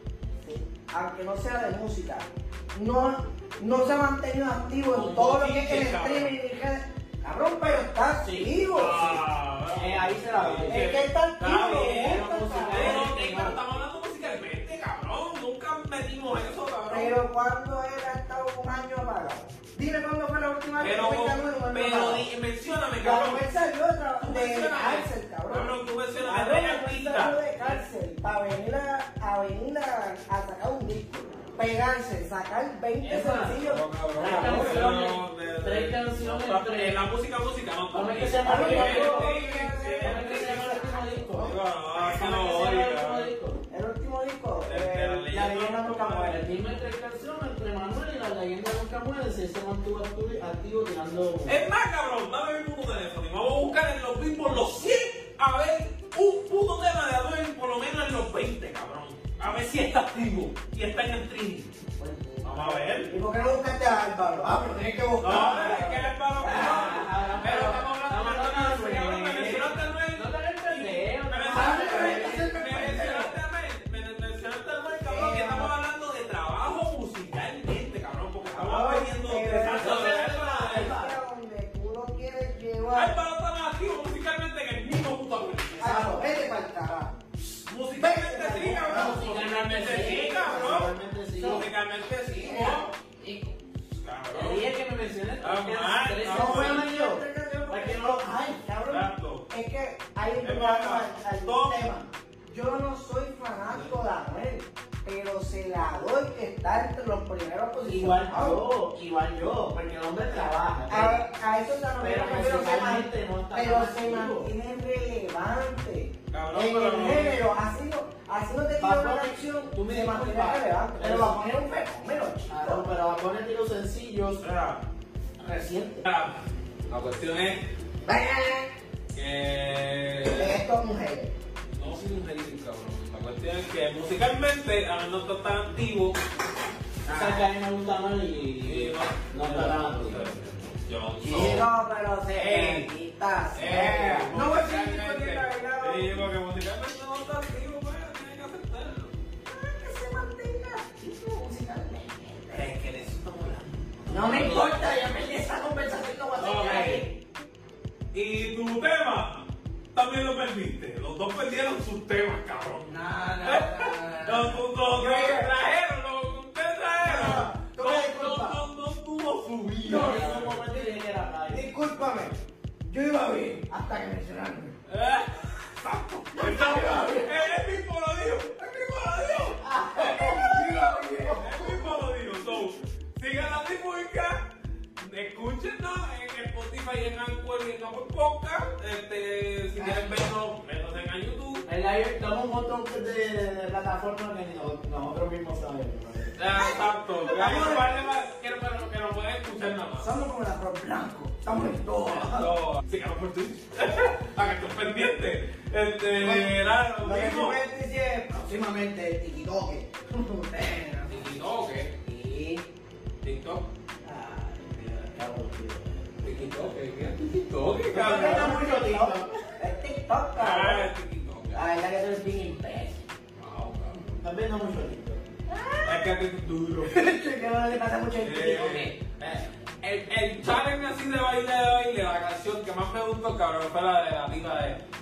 aunque no sea de música, no, no se ha mantenido activo en todo lo que es el streaming. y que- Cabrón, pero está activo. Ah, Eh, ahí se la ve. Es que está activo. Está bien, está pero activo. Pero eh, pero estamos hablando musicalmente, cabrón. Nunca metimos eso, cabrón. Pero cuando él ha estado un año apagado. Dime cuándo fue la última vez Pero, que fuiste a un año pero, apagado. di- mencióname, Cuando cabrón. él salió de, tra- Tú de mencionas- cárcel, cabrón. Cabrón, tú mencionas Cabrón, de él artista. salió de cárcel para venir a, a venir a, a sacar un disco, pegarse, sacar 20 Esa. sencillos. Ah, Cabrón, No, de- de- tres canciones, no, tres. en La música, música, no. ¿Cómo es que se llama? Cabrón, ¿Cómo es este que se llama el último Digo, disco? no, es que no ¿Cómo es que se llama voy, cabrón. el último disco? El último disco, El de eh, la La leyenda leyenda nunca nunca muere. El mismo entre canciones, entre Manuel y la leyenda nunca muere, se se mantuvo actu- activo tirando. Es más, cabrón, dame mi puto teléfono y vamos a buscar en los mismos los 100 a ver un puto tema de Adobe, por lo menos en los 20, cabrón. A ver si está activo y está en el streaming. Vamos a ver. ¿Y por qué no buscaste a Álvaro? Ah, pero tienes que No, buscar. es que es para los Ah, Pero estamos hablando estamos de hablando de una pues, cabrón, me Anuel. mencionaste a Anuel. No te lo entendés, no te Me lo mencionaste a Anuel, entendés. me mencionaste a Anuel, me mencionaste a Anuel, cabrón, que estamos hablando de trabajo musicalmente, cabrón, porque estamos viendo Pero- de Álvaro. Mira donde tú lo quieres llevar. Álvaro está más activo musicalmente que el mismo puto Anuel. Álvaro, vete para el carajo. Musicalmente sí, cabrón. Musicalmente Musicalmente sí. sí, cabrón. Musicalmente sí, ¿no? Y- Te Cabrón. dije que me menciones Ah, tres mal, tres ah, canciones mal. yo. ¿Por qué no lo- ay, Cabrón, Exacto. es que hay un Es problema verdad. al, al Todo. tema. Yo no soy fanático de Anuel, pero se la doy que está entre los primeros Igual posicionados. yo, igual yo, porque el hombre trabaja. ¿eh? A, a eso también Pero me refiero, se musicalmente no está pero tan se activo. mantiene relevante. Cabrón, En pero el no. género, así no, así no te tira Bad una Bunny, canción tú me de manera disculpas. relevante. Pero Pero- va a poner un fenómeno, Claro, chico. pero va a poner tiros sencillos Mira, recientes. mira, la cuestión es De que. estas mujeres. No soy un hater, cabrón. La cuestión es que musicalmente a mí no está tan antiguo. O sea, que a mí me gusta más y y no está nada. Yo soy. Chico, pero se Ey. quitas. Eh, No voy a decir que musicalmente- estoy bien arreglado. Sí, porque musicalmente no está antiguo, pues, tiene que aceptarlo. Que se mantenga activo musicalmente. Pero es que de eso estamos hablando. No me importa, ya perdí esa conversación no voy a seguir Ok. ahí. Y tu tema también lo perdiste. Los dos perdieron sus temas, cabrón. No, no, no, no, Los no. los- los que trajeron, los que ustedes trajeron. Tú me No, disculpas. no, no, no tuvo su vida. Yo en un momento dije que era radio. Discúlpame, yo iba bien hasta que mencionaron. Eh, El mismo lo dijo. El mismo lo dijo. El mismo lo dijo. So, sigan la divulga. Escúchenos en Spotify, en Anchor y en Apple Podcast. Este, si quieren vernos, vernos en YouTube. En la estamos un montón de, de- de plataformas que no- nosotros mismos sabemos. ¿no? Ah, Exacto. Hay un par de más que no- que no pueden escuchar nada más. Somos como el arroz blanco, estamos en todo. No, síganos por Twitch. Para que estén pendientes. Este, nada, Lo lo que mismo. pueden decir es próximamente tikitoque. TikTok, ¿eh? Y. TikTok. ah, TikTok, ¿eh? TikTok, ¿eh, No tengas cabrón? mucho TikTok. Es TikTok, Ah, cabrón. TikTok, La verdad que tú eres bien impreso. Wow, cabrón. También no mucho lindo. Es que a ti es duro. Que no le pasa mucho el Eh, tikitoque. eh, El, el challenge así de baile de baile, la canción que más me gustó, cabrón, fue la de la tipa de.